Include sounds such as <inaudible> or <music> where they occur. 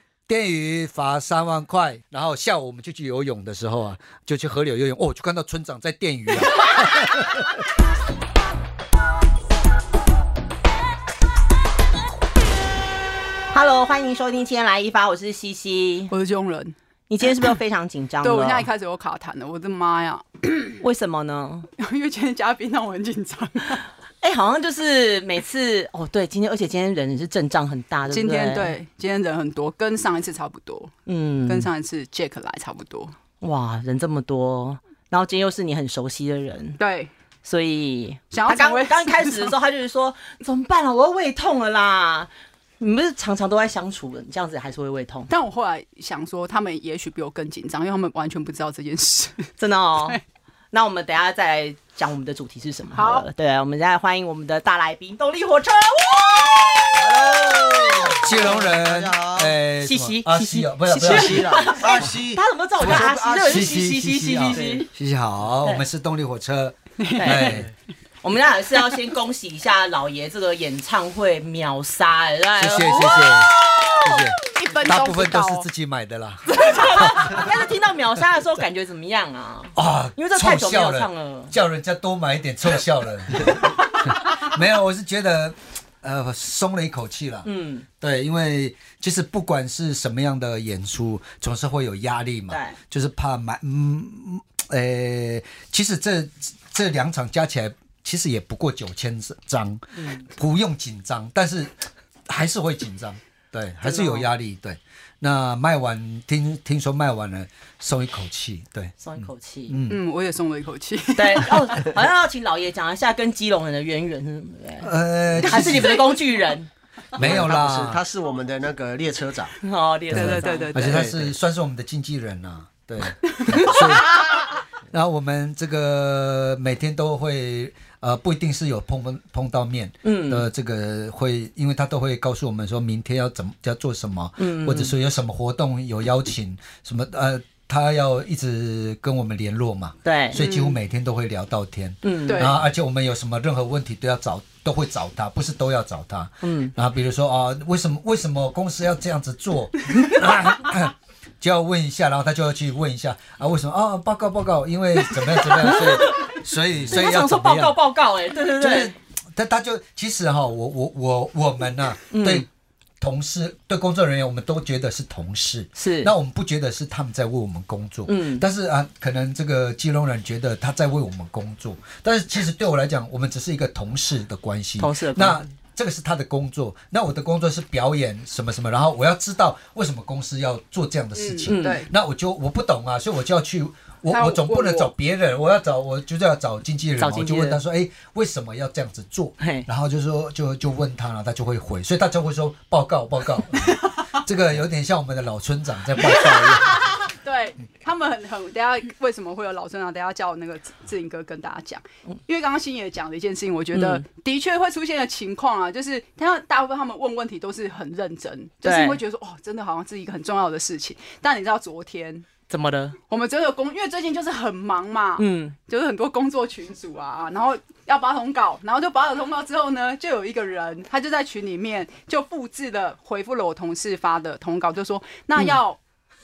电鱼罚三万块。然后下午我们就去游泳的时候啊，就去河流游泳，哦，就看到村长在电鱼啊。 Hello，欢迎收听《今天来一发》，我是西西。我是这种人，你今天是不是非常紧张了？对我现在一开始有卡痰了，我的妈呀！ <laughs> 为什么呢？因为今天嘉宾让我很紧张。哎、好像就是每次哦，对，今天而且今天人也是阵仗很大，对不对？今天，对，今天人很多，跟上一次差不多，嗯，跟上一次 Jack 来差不多。哇，人这么多，然后今天又是你很熟悉的人，对，所以想要他成为刚刚开始的时候，他就是 <laughs> 说怎么办啊，我要胃痛了啦。你们不是常常都在相处的，你这样子还是会胃痛， <laughs> 但我后来想说，他们也许比我更紧张，因为他们完全不知道这 <laughs> 件事。真的哦。那我们等一下再来讲我们的主题是什么好好了。对，我们再来欢迎我们的大来宾动力火车。基隆大人家好，哎，西什么西啊西西西哦，不是不是阿西啦，阿西，他怎么知道啊我叫阿西？那我是西西西西啊西西。西西好，对我们是动力火车，对，哎，我们当然是要先恭喜一下老爷这个演唱会秒杀，哎谢谢谢谢哇谢谢。一分大钟哦部分都是自己买的啦。但是听到秒杀的时候感觉怎么样啊？啊，因为这太久没有唱臭笑了人叫人家多买一点臭笑 <laughs> 人。没有，我是觉得呃松了一口气了。嗯，对，因为其实不管是什么样的演出，总是会有压力嘛对，就是怕买嗯，呃，其实这这两场加起来，其实也不过九千张，嗯不用紧张，但是还是会紧张，对，哦还是有压力，对。那卖完，听听说卖完了，松一口气，对，松一口气。嗯，我也松了一口气。对，哦，好像要请老爷讲一下跟基隆人的渊源是 <laughs> 什么，对不呃，对还是你们的工具人？没有他不是，啦，他是我们的那个列车长，哦，对对对对对而且对，他对是对算是我们的经纪人呐、对，所以，然后我们这个每天都会，呃，不一定是有碰碰到面，嗯，呃，这个会，因为他都会告诉我们说明天要怎么要做什么，嗯，或者说有什么活动有邀请什么，呃，他要一直跟我们联络嘛，对，所以几乎每天都会聊到天，嗯对然后而且我们有什么任何问题都要找，都会找他，不是都要找他。嗯，然后比如说啊，为什么为什么公司要这样子 <laughs> 做，就要问一下，然后他就要去问一下啊，为什么啊？报告报告，因为怎么样怎么样， <laughs> 所以所以所他以要常怎说么报告样？报告，哎，对对就是对，他他就其实哈，我我我我们呐、嗯对同事对工作人员，我们都觉得是同事，是那我们不觉得是他们在为我们工作，嗯但是啊，可能这个基隆人觉得他在为我们工作，但是其实对我来讲，我们只是一个同事的关系，同事的关系那。这个是他的工作，那我的工作是表演什么什么，然后我要知道为什么公司要做这样的事情，嗯嗯对那我就我不懂啊，所以我就要去，我他我总不能问我找别人，我要找我就是要找经纪人嘛，找经我纪就人问他说，哎，为什么要这样子做嘿？然后就说就就问他了，他就会回，所以大家会说报告报告， <laughs> 这个有点像我们的老村长在报告一样。对他们很很，等一下为什么会有老村长？等一下叫那个志志颖哥跟大家讲，因为刚刚星也讲了一件事情，我觉得嗯的确会出现的情况啊，就是他大部分他们问问题都是很认真，就对是会觉得说哦，真的好像是一个很重要的事情。但你知道昨天怎么了？我们真的有工，因为最近就是很忙嘛，嗯，就是很多工作群组啊，然后要发通稿，然后就发了通告之后呢，就有一个人他就在群里面就复制了回复了我同事发的通稿，就说嗯那要、